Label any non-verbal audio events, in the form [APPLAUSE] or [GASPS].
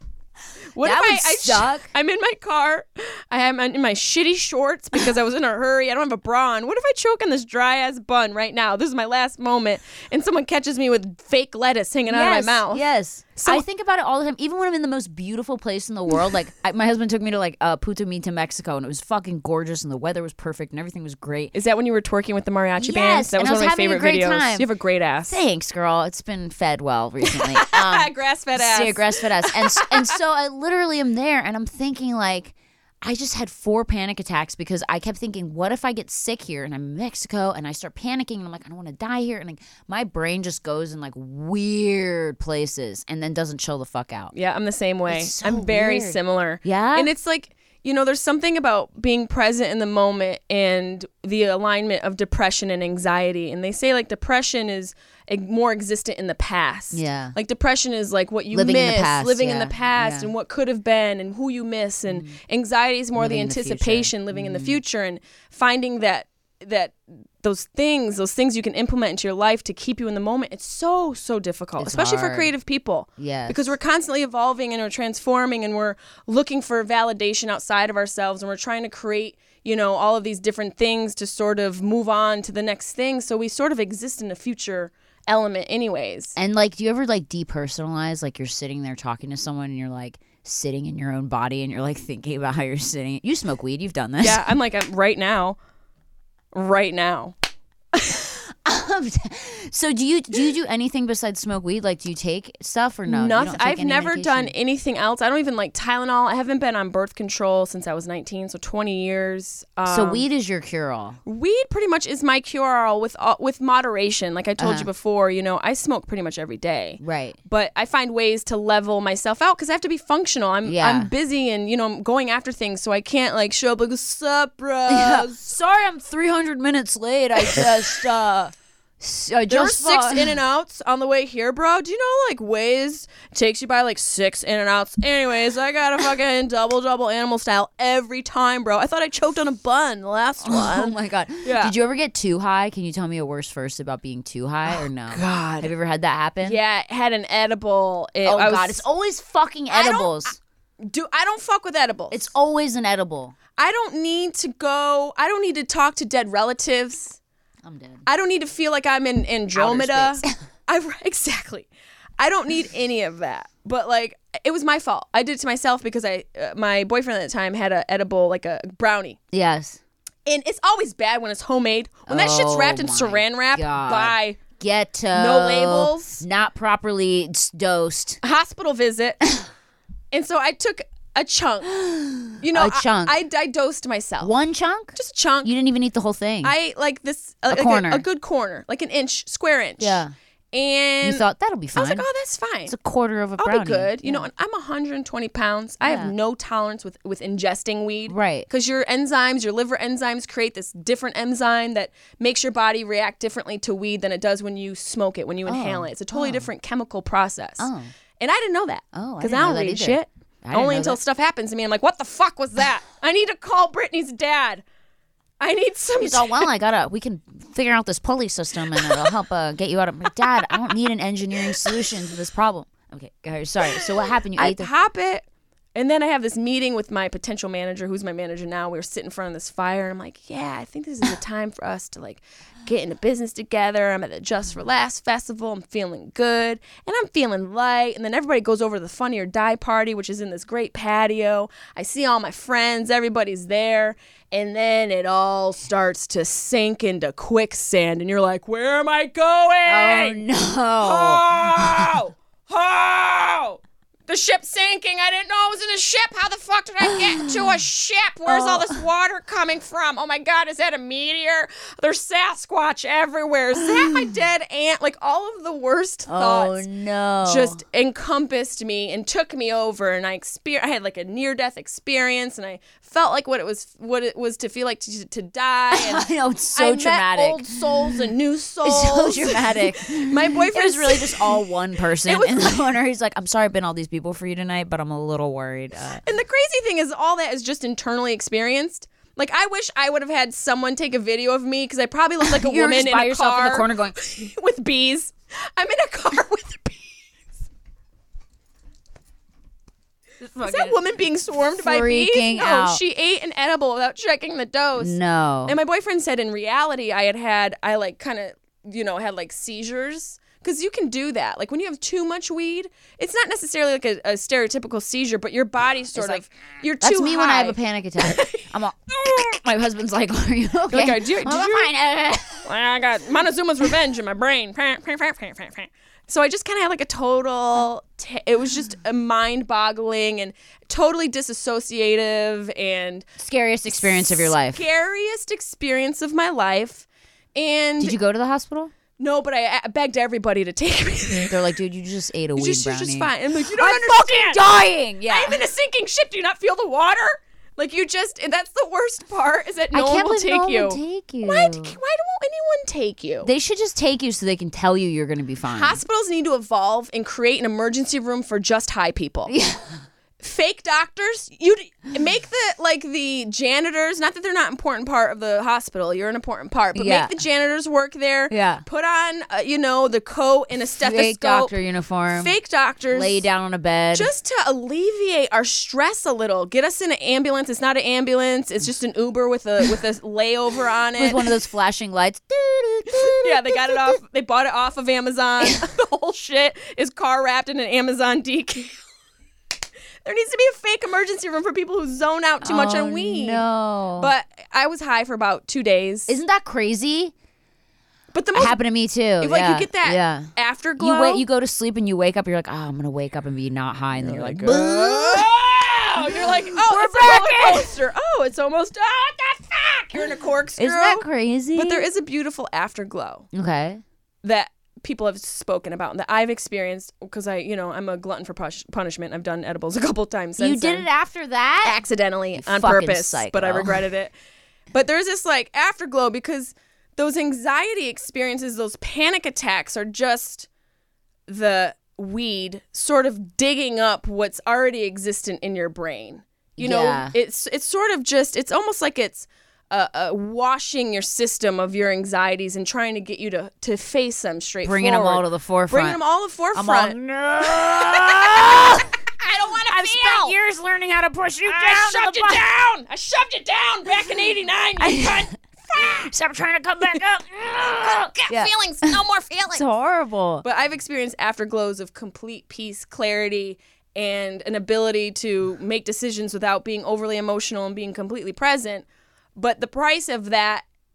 What That if I, would I suck. I'm in my car. I am in my shitty shorts because I was in a hurry. I don't have a bra on. What if I choke on this dry ass bun right now? This is my last moment, and someone catches me with fake lettuce hanging out yes, of my mouth. Yes. So- I think about it all the time. Even when I'm in the most beautiful place in the world, like I, my husband took me to like uh, Putumayo, Mexico, and it was fucking gorgeous, and the weather was perfect, and everything was great. Is that when you were twerking with the mariachi Yes, bands? That and was I one was of my having a favorite great videos. time. You have a great ass. Thanks, girl. It's been fed well [LAUGHS] recently. Um, grass fed See ass. a grass fed ass. And, [LAUGHS] s- and so I literally am there and I'm thinking, like, I just had four panic attacks because I kept thinking, what if I get sick here and I'm in Mexico and I start panicking and I'm like, I don't want to die here. And like, my brain just goes in like weird places and then doesn't chill the fuck out. Yeah, I'm the same way. It's so I'm very weird. similar. Yeah? And it's like, you know, there's something about being present in the moment and the alignment of depression and anxiety. And they say like depression is eh, more existent in the past. Yeah. Like depression is like what you Living in the miss, past, living in yeah, the past yeah. Mm. and what could have been and who you miss. And anxiety is more the Living in the future. Mm. anticipation, living in the future and finding that that those things those things you can implement into your life to keep you in the moment it's so so difficult It's especially for hard. creative people Yes. because we're constantly evolving and we're transforming and we're looking for validation outside of ourselves and we're trying to create you know all of these different things to sort of move on to the next thing so we sort of exist in a future element anyways [LAUGHS] And like, do you ever like depersonalize? Like, you're sitting there talking to someone and you're like sitting in your own body and you're like thinking about how you're sitting. You smoke weed, you've done this. yeah i'm like i'm right now right now So do you do you do anything besides smoke weed? Like, do you take stuff or no? You Nothing. don't take I've any never done medication? anything else. I don't even like Tylenol. I haven't been on birth control since I was 19, so 20 years. Um, So weed is your cure all. weed pretty much is my cure all with all, with moderation. Like I told Uh-huh. you before, you know, I smoke pretty much every day. Right. But I find ways to level myself out because I have to be functional. I'm Yeah. I'm busy and you know I'm going after things, so I can't like show up like what's [LAUGHS] up, bro. Sorry, I'm 300 minutes late. [LAUGHS] I just uh, s- I There were just six fu- [LAUGHS] in and outs on the way here, bro. Do you know like Waze takes you by like six in and outs? Anyways, I got [LAUGHS] a fucking double double animal style every time, bro. I thought I choked on a bun the last [LAUGHS] Oh one. my god! Yeah. Did you ever get too high? Can you tell me a worse first about being too high or no? God, have you ever had that happen? Oh yeah, it had an edible. It, Oh I god, was- it's always fucking don't- edibles. do I don't fuck with edibles. It's always an edible. I don't need to go. I don't need to talk to dead relatives. I'm dead. I don't need to feel like I'm in Andromeda. [LAUGHS] I exactly. I don't need any of that. But like, it was my fault. I did it to myself because I, uh, my boyfriend at the time had a edible, like a brownie, Yes. and it's always bad when it's homemade. When that shit's Oh wrapped in my Saran wrap, God. bye. Ghetto. No labels. uh, Not properly s- dosed. Hospital [LAUGHS] visit, and so I took a chunk. You know, A I- chunk. I, I dosed myself. One chunk. Just a chunk. you didn't even eat the whole thing. I ate like this a, like a- corner. a, good corner, like an inch, square inch. Yeah. And you thought that'll be I fine. was like, oh, that's fine. it's a quarter of a I'll brownie. be good. You know, and I'm 120 pounds. I have no tolerance with with ingesting weed. Right. Because your enzymes, your liver enzymes, create this different enzyme that makes your body react differently to weed than it does when you smoke it, when you inhale it. It's a totally different chemical process. Oh. And I didn't know that. Oh, I Because didn't I, know don't that read either. shit. I didn't Only know until that. stuff happens to me. I'm like, what the fuck was that? I need to call Brittany's dad. I [LAUGHS] need some. He's all, well, I gotta, we can figure out this pulley system and it'll help uh, get you out of, Dad, I don't need an engineering solution to this problem. Okay, go- sorry. So what happened? You I [LAUGHS] ate the, pop it. And then I have this meeting with my potential manager, who's my manager now. We were sitting in front of this fire, and I'm like, "Yeah, I think this is a time for us to like get into business together." I'm at the Just for Last festival. I'm feeling good, and I'm feeling light. And then everybody goes over to the Funny or Die party, which is in this great patio. I see all my friends. Everybody's there, and then it all starts to sink into quicksand. And you're like, "Where am I going?" oh no. Oh! Oh! The ship's sinking. I didn't know I was in a ship. How the fuck did I get to a ship? Where's all this water coming from? Oh my god, is that a meteor? There's Sasquatch everywhere. Is that [GASPS] my dead aunt? Like all of the worst oh thoughts no. just encompassed me and took me over and I exper- I had like a near death experience and I felt like what it was what it was to feel like to, to die and [LAUGHS] I know, it's [LAUGHS] so I dramatic. Met old souls and new souls. It's [LAUGHS] so dramatic. My boyfriend It was really just all one person [LAUGHS] It was in the corner. He's like, I'm sorry, I've been all these people for you tonight, but I'm a little worried. [LAUGHS] Uh, And the crazy thing is, all that is just internally experienced. Like, I wish I would have had someone take a video of me because I probably look like a [LAUGHS] you were woman just by in a yourself car in the corner going, [LAUGHS] with bees. I'm in a car [LAUGHS] with bees. Is that woman being swarmed by bees? freaking No, out. she ate an edible without checking the dose. no. And my boyfriend said in reality, I had had, I like kind of, you know, had like seizures. Because you can do that. Like when you have too much weed, it's not necessarily like a, a stereotypical seizure, but your body's sort of, you're That's too me when I have high. a panic attack. [LAUGHS] I'm all, [LAUGHS] my husband's like, are you okay? like, "Did you- "Oh, did I'm you-" fine. [LAUGHS] Uh, I got Montezuma's revenge in my brain. So I just kind of had like a total. T- it was just a mind-boggling and totally disassociative and Scariest experience of your life. scariest experience of my life. And Did you go to the hospital? no, but I, I begged everybody to take me. there. They're like, dude, you just ate a weed You're just, you're brownie. just fine. I'm like, you don't I'm fucking understand. dying. Yeah. I'm in a sinking ship. Do you not feel the water? Like you just. And that's the worst part is that I no one can't will believe take no one you. would take you. Why? d- Why won't anyone take you? They should just take you so they can tell you you're going to be fine. Hospitals need to evolve and create an emergency room for just high people. Fake doctors, you make the like the janitors. Not that they're not an important part of the hospital. You're an important part, but Yeah. make the janitors work there. Yeah. Put on, uh, you know, the coat and a stethoscope. Fake doctor uniform. Fake doctors. Lay down on a bed. Just to alleviate our stress a little, get us in an ambulance. It's not an ambulance. It's just an Uber with a [LAUGHS] with a layover on it. with one of those flashing lights. [LAUGHS] [LAUGHS] Yeah, they got it off. They bought it off of Amazon. [LAUGHS] the whole shit is car wrapped in an Amazon decal. [LAUGHS] there needs to be a fake emergency room for people who zone out too much on weed. Oh, No. But I was high for about two days. Isn't that crazy? but the It most happened to me too. [LAUGHS] like yeah. you get that Yeah. afterglow. You wait. You go to sleep and you wake up. You're like, oh, I'm gonna wake up and be not high, and then you're like, Oh, you're like, oh, it's a roller coaster. Oh, it's almost. Oh, what the fuck? You're in a corkscrew. isn't that crazy? But there is a beautiful afterglow. okay. that people have spoken about and that I've experienced because I, you know, I'm a glutton for push- punishment. I've done edibles a couple times since You did then. it after that. accidentally on fucking purpose, but I psycho. regretted it. But there's this like afterglow because those anxiety experiences, those panic attacks are just the weed sort of digging up what's already existent in your brain. You know, Yeah. it's it's sort of just it's almost like it's uh, uh, washing your system of your anxieties and trying to get you to to face them straight. Bringing 'em all forward. to the forefront. Bringing them all to the I'm forefront. all, [LAUGHS] no. I don't want to I've spent years learning how to push you down. to the bottom. down. I shoved it down back in '89. You cunt. Stop trying to come back [LAUGHS] up. yeah. Feelings, no more feelings. [LAUGHS] It's horrible. But I've experienced afterglows of complete peace, clarity, and an ability to make decisions without being overly emotional and being completely present. But the price of that